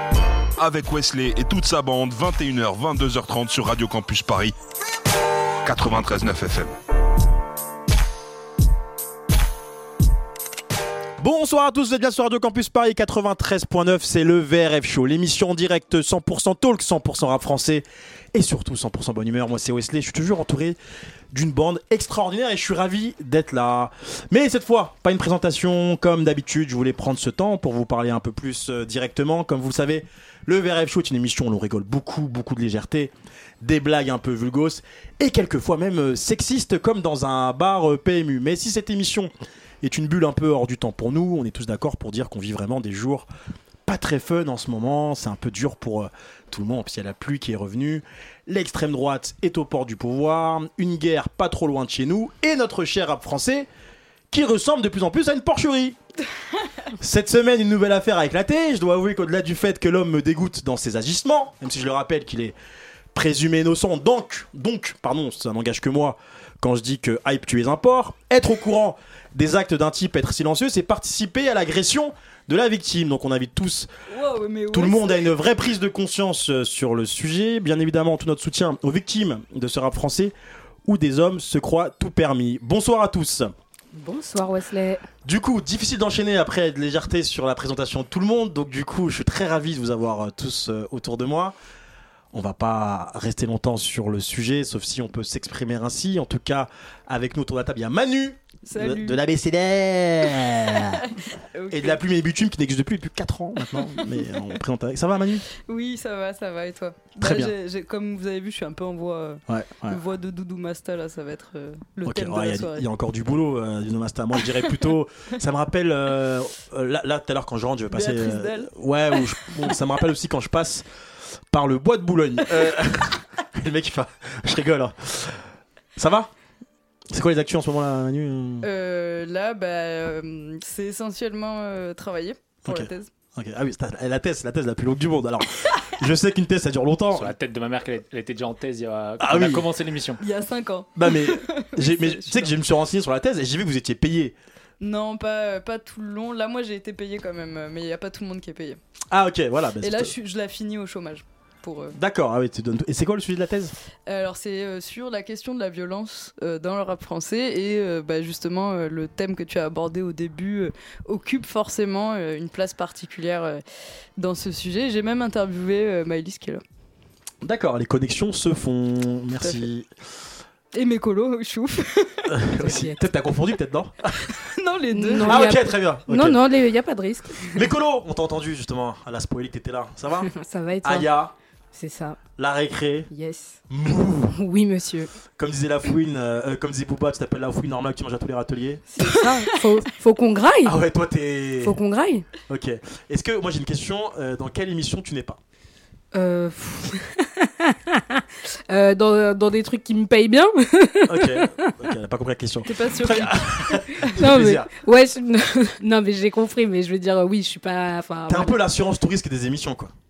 Avec Wesley et toute sa bande, 21h, 22h30 sur Radio Campus Paris, 93.9 FM. Bonsoir à tous, vous êtes bien sur Radio Campus Paris 93.9, c'est le VRF Show, l'émission en direct 100% talk, 100% rap français et surtout 100% bonne humeur. Moi c'est Wesley, je suis toujours entouré d'une bande extraordinaire et je suis ravi d'être là. Mais cette fois, pas une présentation comme d'habitude, je voulais prendre ce temps pour vous parler un peu plus euh, directement. Comme vous le savez, le VRF Show est une émission où l'on rigole beaucoup, beaucoup de légèreté, des blagues un peu vulgos et quelquefois même euh, sexistes comme dans un bar euh, PMU. Mais si cette émission est une bulle un peu hors du temps pour nous, on est tous d'accord pour dire qu'on vit vraiment des jours pas très fun en ce moment, c'est un peu dur pour euh, tout le monde, puis il y a la pluie qui est revenue, l'extrême droite est au port du pouvoir, une guerre pas trop loin de chez nous, et notre cher rap français qui ressemble de plus en plus à une porcherie. Cette semaine, une nouvelle affaire a éclaté, je dois avouer qu'au-delà du fait que l'homme me dégoûte dans ses agissements, même si je le rappelle qu'il est présumé innocent, donc, donc, pardon, ça n'engage que moi quand je dis que hype tu es un porc, être au courant des actes d'un type, être silencieux, c'est participer à l'agression de la victime. Donc on invite tous Wow, mais tout le ouais, monde c'est- a une vraie prise de conscience euh, sur le sujet. Bien évidemment, tout notre soutien aux victimes de ce rap français où des hommes se croient tout permis. Bonsoir à tous. Bonsoir Wesley. Du coup, difficile d'enchaîner après de légèreté sur la présentation de tout le monde. Donc du coup, je suis très ravi de vous avoir euh, tous euh, autour de moi. On va pas rester longtemps sur le sujet, sauf si on peut s'exprimer ainsi. En tout cas, avec nous autour de la table, il y a Manu de, Salut. de l'ABCD. Ok. Et de la plume et des bitumes qui n'existe plus depuis 4 ans maintenant. Mais euh, on présente avec. Ça va Manu Oui, ça va, ça va. Et toi Très Bah, bien. j'ai- j'ai- comme vous avez vu, je suis un peu en voix, euh, Ouais, ouais. une voix de Doudou Masta là. Ça va être euh, le Ok, thème ouais, de il la y a- soirée. il y, a encore du boulot, euh, du Nomasta. Moi, je dirais plutôt. ça me rappelle. euh, euh, là, là, tout à l'heure, quand je rentre, je vais passer. Béatrice euh, Dalle. ouais, ou je- bon, ça me rappelle aussi quand je passe par le bois de Boulogne. Euh, le mec, il fait. Je rigole. hein. Ça va C'est quoi les actus en ce moment là, Manu Euh, là, bah, euh, c'est essentiellement euh, travailler pour Ok. la thèse. Ok. Ah oui, c'est la, la thèse, la thèse la plus longue du monde. Alors, je sais qu'une thèse ça dure longtemps. Sur la tête de ma mère, qu'elle est- elle était déjà en thèse il y a... Ah quand on a oui. commencé l'émission. Il y a 5 ans. Bah, mais, j'ai- mais c'est tu sais que je me suis renseigné sur la thèse et j'ai vu que vous étiez payé. Non, pas, euh, pas tout le long. Là, moi, j'ai été payé quand même, euh, mais il n'y a pas tout le monde qui est payé. Ah ok, voilà. bah, Et c'est- là, je, suis- je la finis au chômage. Pour, euh, D'accord, ah oui, tu donnes tout. Et c'est quoi le sujet de la thèse Alors c'est euh, sur la question de la violence euh, dans le rap français et euh, bah, justement euh, le thème que tu as abordé au début euh, occupe forcément euh, une place particulière euh, dans ce sujet. J'ai même interviewé euh, Maëlys qui est là. D'accord, les connexions se font. Merci. Et mes colos, chouf. Aussi. Peut-être t'as confondu, peut-être non non les deux. Non. Ah il y a- ok, très bien. ok. Non, non, il n'y a pas de risque. Les colos, on t'a entendu justement à la spoiler, t'étais là. Ça va Ça va être. Aya, C'est ça. la récré, Yes. mou. Oui, monsieur. Comme disait la fouine, euh, euh, comme disait Booba, tu t'appelles la fouine normal que tu manges à tous les râteliers. C'est ça. Ah, Faut, faut qu'on graille. Ah ouais, toi t'es. Faut qu'on graille. Ok. Est-ce que moi j'ai une question euh, Dans quelle émission tu n'es pas Euh, pff. Euh, dans, dans des trucs qui me payent bien. Ok. ok, elle n'a pas compris la question. T'es pas sûr. Très Ah bien. Non, mais, plaisir. ouais, je- non, mais j'ai compris, mais je veux dire, euh, oui, je suis pas. Enfin, T'es un voilà. peu l'assurance touriste des émissions quoi.